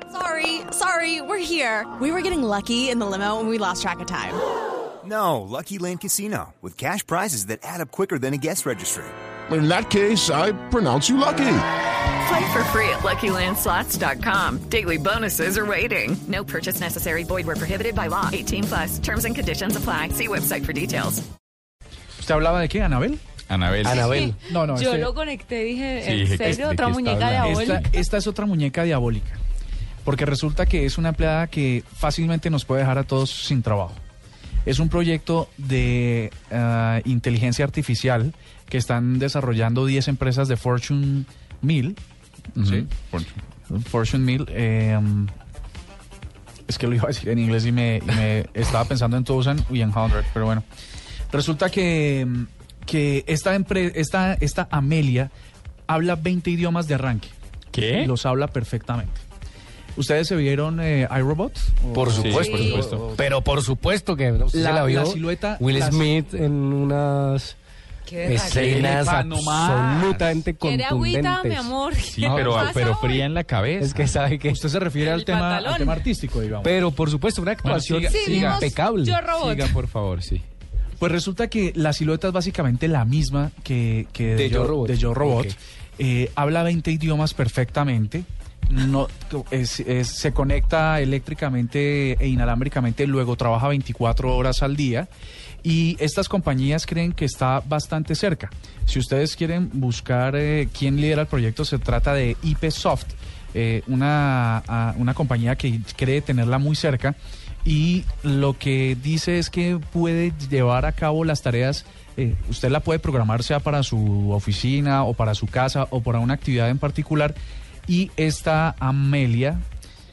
Sorry, sorry, we're here. We were getting lucky in the limo and we lost track of time. No, Lucky Land Casino, with cash prizes that add up quicker than a guest registry. In that case, I pronounce you lucky. Play for free at LuckyLandSlots.com. Daily bonuses are waiting. No purchase necessary. Void were prohibited by law. 18 plus. Terms and conditions apply. See website for details. ¿Usted hablaba de qué, Anabel? Anabel. Anabel. No, no, Yo este- lo conecté, dije, Sí, ¿en dije, serio? ¿de ¿Otra qué está muñeca de hablando? abuelo? esta, esta es otra muñeca diabólica. Porque resulta que es una empleada que fácilmente nos puede dejar a todos sin trabajo. Es un proyecto de ah, inteligencia artificial que están desarrollando 10 empresas de Fortune 1000. ¿sí? Fortune 1000. eh, es que lo iba a decir en inglés y me, y me estaba pensando en 1000 y en 100, pero bueno. Resulta que, mm, que esta, empre- esta, esta Amelia habla 20 idiomas de arranque. ¿Qué? ¿Eh? Los habla perfectamente. ¿Ustedes se vieron eh, iRobot? Por Sí, supuesto, por supuesto. Pero por supuesto que no, usted La- se la vio la silueta- Will la- Smith en unas ¿Qué escenas pa' nomás. absolutamente ¿Quiere agüita, mi contundentes. amor? Sí, ¿Qué pero, pasa pero hoy? fría en la cabeza. Es que sabe que Usted se refiere El al tema, al pantalón. tema artístico, digamos. Pero por supuesto una actuación siga, Sí, siga. vimos impecable. Yo robot. Siga, por favor, sí. Pues resulta que la silueta es básicamente la misma que, que De Yo Robot. de Yo Robot. Ok. Eh, habla 20 idiomas perfectamente. No, es- es- se conecta eléctricamente e inalámbricamente, luego trabaja 24 horas al día y estas compañías creen que está bastante cerca. Si ustedes quieren buscar eh, quién lidera el proyecto, se trata de IP Soft, eh, una, a- una compañía que cree tenerla muy cerca y lo que dice es que puede llevar a cabo las tareas, eh, usted la puede programar sea para su oficina o para su casa o para una actividad en particular y esta Amelia